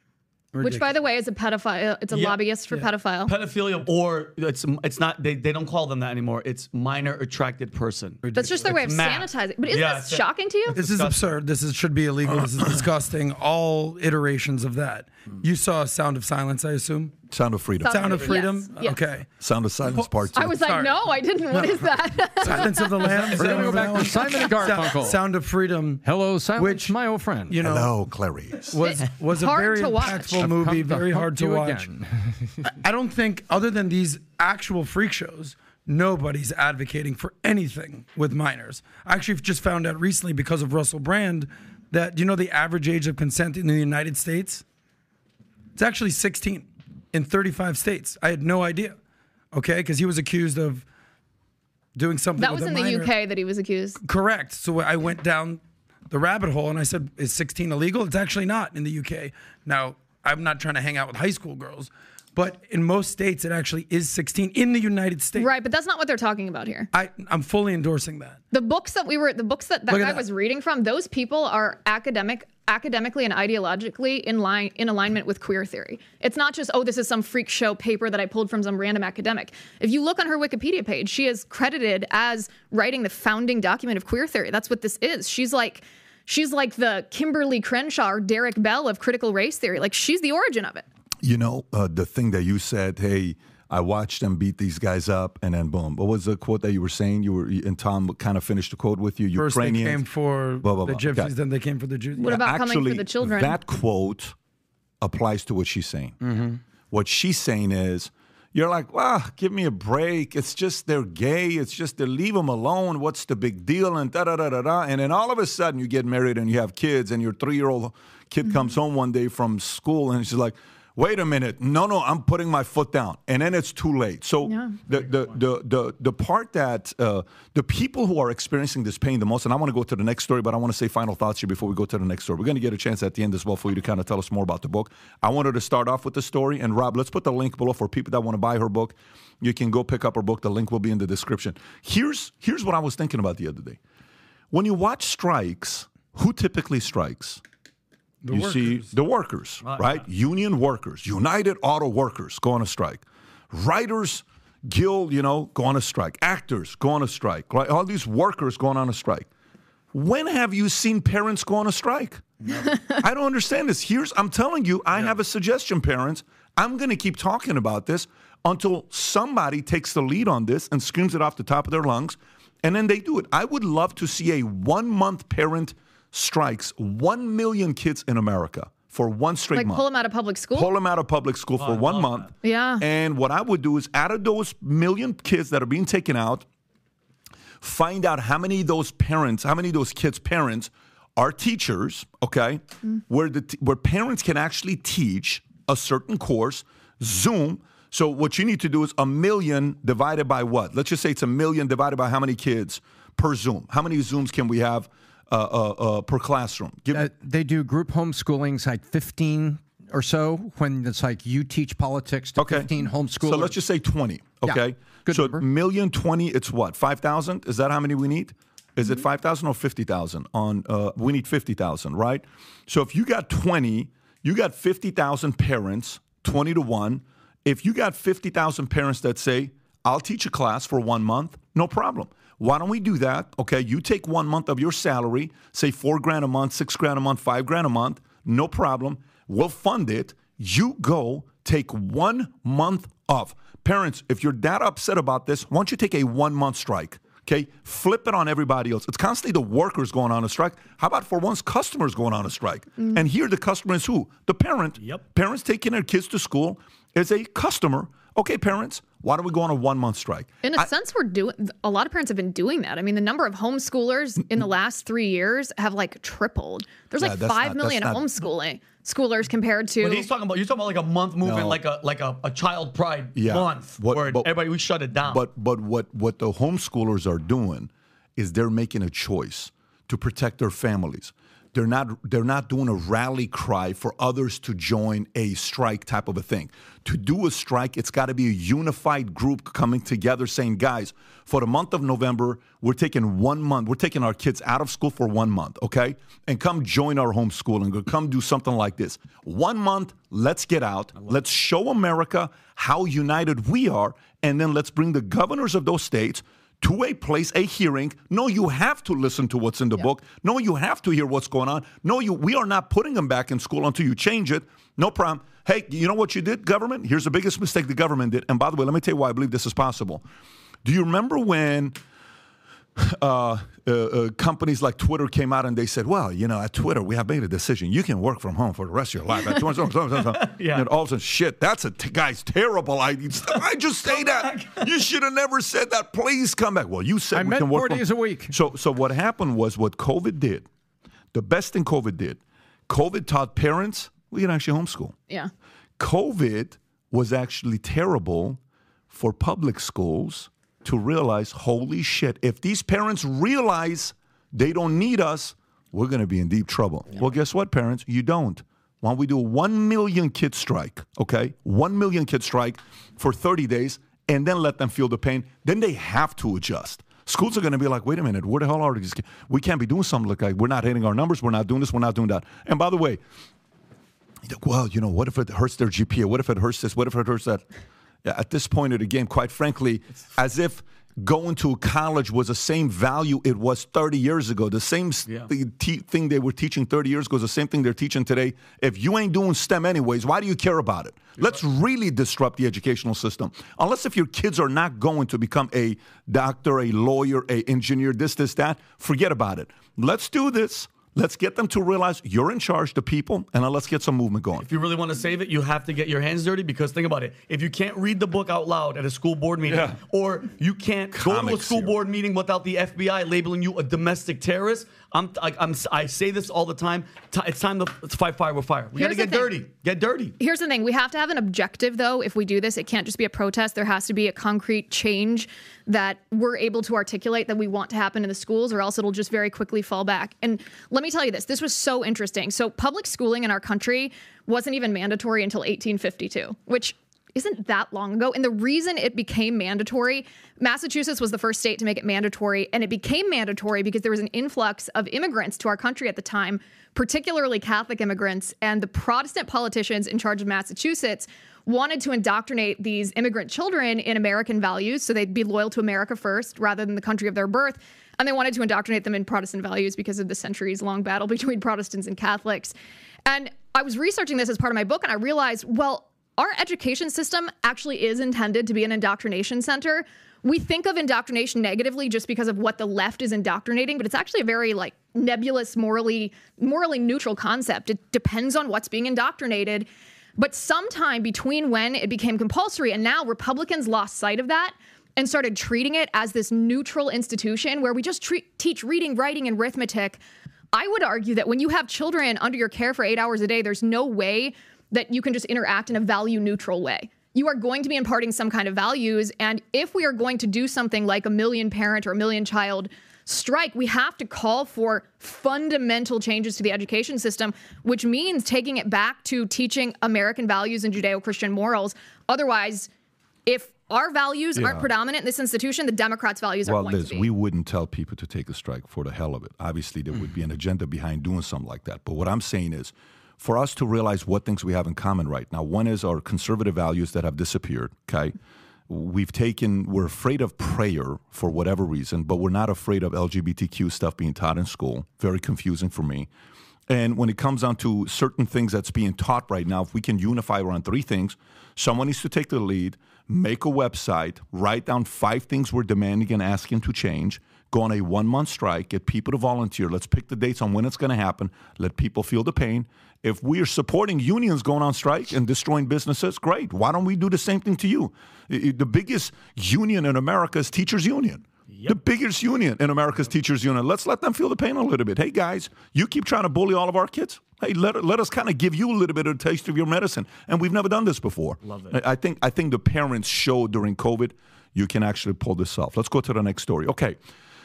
Which, by the way, is a pedophile. It's a Yeah. lobbyist for pedophile. Pedophilia, or it's it's not. They, they don't call them that anymore. It's minor attracted person. That's just their way of It's math. sanitizing. But isn't Yeah, this it's- shocking to you? This is absurd. This is, should be illegal. This is disgusting. All iterations of that. You saw Sound of Silence, I assume. Sound of Freedom. Sound Sound of Yes, Freedom. yes. Okay. Sound of Silence Part 2. I was like, Sorry. no, I didn't. What is that? Silence of the Lambs. We're gonna go back to Simon and Garfunkel. Sound, Sound of Freedom. Hello, Silence, Which, my old friend. You know, Hello, Clarice. was was a very to impactful movie. Very hard to watch. I don't think, other than these actual freak shows, nobody's advocating for anything with minors. I actually just found out recently because of Russell Brand that do you know the average age of consent in the United States? It's actually 16 in 35 states. I had no idea. Okay, because he was accused of doing something. that was in the. UK that he was accused. Correct. So I went down the rabbit hole and I said, "Is 16 illegal?" It's actually not in the UK. Now, I'm not trying to hang out with high school girls, but in most states, it actually is 16 in the United States. Right, but that's not what they're talking about here. I, I'm fully endorsing that. The books that we were, the books that that Look guy that. was reading from, those people are academic, academically and ideologically in line in alignment with queer theory. It's not just oh, this is some freak show paper that I pulled from some random academic. If you look on her Wikipedia page, she is credited as writing the founding document of queer theory. That's what this is. She's like. She's like the Kimberlé Crenshaw or Derek Bell of critical race theory. Like she's the origin of it. You know, uh, the thing that you said, hey, I watched them beat these guys up, and then boom. What was the quote that you were saying? You were, and Tom kind of finished the quote with you. First, they Ukrainians. came for Blah, blah, the blah. gypsies, Okay. then they came for the Jews. What about coming for the children? That quote applies to what she's saying. Mm-hmm. What she's saying is, you're like, well, give me a break. It's just they're gay. It's just to leave them alone. What's the big deal? And da da da da da. And then all of a sudden, you get married and you have kids, and your three year old kid Mm-hmm. comes home one day from school, and she's like, wait a minute, no, no, I'm putting my foot down, and then it's too late. So Yeah. the, the the the the part that uh, the people who are experiencing this pain the most, and I want to go to the next story, but I want to say final thoughts here before we go to the next story. We're going to get a chance at the end as well for you to kind of tell us more about the book. I wanted to start off with the story, and Rob, let's put the link below for people that want to buy her book. You can go pick up her book. The link will be in the description. Here's here's what I was thinking about the other day. When you watch strikes, who typically strikes? You see the workers, right? Union workers, United Auto Workers go on a strike. Writers Guild, you know, go on a strike. Actors go on a strike. Right? All these workers going on a strike. When have you seen parents go on a strike? I don't understand this. Here's I'm telling you, I have a suggestion, parents. I'm going to keep talking about this until somebody takes the lead on this and screams it off the top of their lungs, and then they do it. I would love to see a one month parent strikes one million kids in America for one straight Like month. pull them out of public school. Pull them out of public school for oh, one month. Yeah. And what I would do is, out of those million kids that are being taken out, find out how many of those parents, how many of those kids' parents are teachers, okay, mm. where the t- where parents can actually teach a certain course, Zoom. So what you need to do is a million divided by what? Let's just say it's a million divided by how many kids per Zoom? How many Zooms can we have per classroom? Give, Uh, they do group homeschoolings like 15 or so when it's like you teach politics to Okay. 15 homeschoolers. So let's just say 20. Yeah, Okay. good so number. million 20, it's what? 5,000? Is that how many we need? Is Mm-hmm. it 5,000 or 50,000 on uh, we need 50,000, right? So if you got 20, you got 50,000 parents, 20 to 1. If you got 50,000 parents that say, "I'll teach a class for 1 month," no problem. Why don't we do that? Okay, you take 1 month of your salary, say 4 grand a month, 6 grand a month, 5 grand a month, no problem. We'll fund it. You go take one month off. Parents, if you're that upset about this, why don't you take a one month strike? Okay, flip it on everybody else. It's constantly the workers going on a strike. How about for once customers going on a strike? Mm-hmm. And here the customer is who? The parent. Yep. Parents taking their kids to school is a customer. Okay, parents, why don't we go on a one month strike? In a sense, we're doing. A lot of parents have been doing that. I mean, the number of homeschoolers in the last three years have like tripled. There's Yeah, like that's five not- million not- homeschooling schoolers compared to. But he's talking about you're talking about like a month movement, No. like a like a, a child pride Yeah. month, What- where but- everybody we shut it down. But but what what the homeschoolers are doing is they're making a choice to protect their families. They're not they're not doing a rally cry for others to join a strike type of a thing. To do a strike, it's got to be a unified group coming together saying, guys, for the month of November, we're taking one month, we're taking our kids out of school for one month, okay? And come join our homeschooling, come do something like this. One month, let's get out, let's show America how united we are, and then let's bring the governors of those states to a place, a hearing. No, you have to listen to what's in the book. No, you have to hear what's going on. No, you we are not putting them back in school until you change it. No problem. Hey, you know what you did, government? Here's the biggest mistake the government did. And by the way, let me tell you why I believe this is possible. Do you remember when uh, uh, uh, companies like Twitter came out and they said, "Well, you know, at Twitter we have made a decision. You can work from home for the rest of your life." At Yeah. And all of a sudden, shit, that's a t- guy's terrible idea. I just say that. you should have never said that. Please come back. Well, you said I we meant can work four from- days a week. So, so what happened was what COVID did. The best thing COVID did. COVID taught parents we can actually homeschool. yeah. COVID was actually terrible for public schools to realize, holy shit, if these parents realize they don't need us, we're going to be in deep trouble. Well, guess what, parents? You don't. Why don't we do a 1 million kid strike, okay? 1 million kid strike for 30 days and then let them feel the pain. Then they have to adjust. Schools are going to be like, wait a minute, where the hell are these kids? We can't be doing something like, like we're not hitting our numbers, we're not doing this, we're not doing that. And by the way, well, you know, what if it hurts their GPA? What if it hurts this? What if it hurts that? At this point of the game, quite frankly, as if going to college was the same value it was 30 years ago. The same Yeah. te- thing they were teaching 30 years ago is the same thing they're teaching today. If you ain't doing STEM anyways, why do you care about it? Let's really disrupt the educational system. Unless if your kids are not going to become a doctor, a lawyer, a engineer, this, this, that, forget about it. Let's do this. Let's get them to realize you're in charge, the people, and let's get some movement going. If you really want to save it, you have to get your hands dirty because think about it. If you can't read the book out loud at a school board meeting, Yeah. or you can't go to a school here. board meeting without the FBI labeling you a domestic terrorist, I'm, I, I'm, I say this all the time. It's time to fight fire with fire. We got to get dirty. Get dirty. Here's the thing we have to have an objective, though, if we do this. It can't just be a protest. There has to be a concrete change that we're able to articulate that we want to happen in the schools, or else it'll just very quickly fall back. And let me tell you this this was so interesting. So, public schooling in our country wasn't even mandatory until 1852, which isn't that long ago. And the reason it became mandatory, Massachusetts was the first state to make it mandatory, and it became mandatory because there was an influx of immigrants to our country at the time, particularly Catholic immigrants, and the Protestant politicians in charge of Massachusetts wanted to indoctrinate these immigrant children in American values so they'd be loyal to America first rather than the country of their birth. And they wanted to indoctrinate them in Protestant values because of the centuries long battle between Protestants and Catholics. And I was researching this as part of my book, and I realized, well, our education system actually is intended to be an indoctrination center. We think of indoctrination negatively just because of what the left is indoctrinating, but it's actually a very like nebulous, morally morally neutral concept. It depends on what's being indoctrinated. But sometime between when it became compulsory and now Republicans lost sight of that and started treating it as this neutral institution where we just treat, teach reading, writing, and arithmetic. I would argue that when you have children under your care for eight hours a day, there's no way that you can just interact in a value neutral way. You are going to be imparting some kind of values. And if we are going to do something like a million parent or a million child strike, we have to call for fundamental changes to the education system, which means taking it back to teaching American values and Judeo Christian morals. Otherwise, if our values aren't predominant in this institution, the Democrats' values are Well, going Liz, to be. we wouldn't tell people to take a strike for the hell of it. Obviously, there would be an agenda behind doing something like that. But what I'm saying is, for us to realize what things we have in common right now, one is our conservative values that have disappeared. Okay, we've taken, we're afraid of prayer for whatever reason, but we're not afraid of LGBTQ stuff being taught in school. Very confusing for me. And when it comes down to certain things that's being taught right now, if we can unify around three things, someone needs to take the lead, make a website, write down five things we're demanding and asking to change, go on a one month strike, get people to volunteer. Let's pick the dates on when it's going to happen, let people feel the pain. If we are supporting unions going on strike and destroying businesses, great. Why don't we do the same thing to you? The biggest union in America is Teachers Union. The biggest union in America's teachers union. Let's let them feel the pain a little bit. Hey guys, you keep trying to bully all of our kids. Hey, let, let us kind of give you a little bit of a taste of your medicine. And we've never done this before. Love it. I think I think the parents showed during COVID you can actually pull this off. Let's go to the next story. Okay.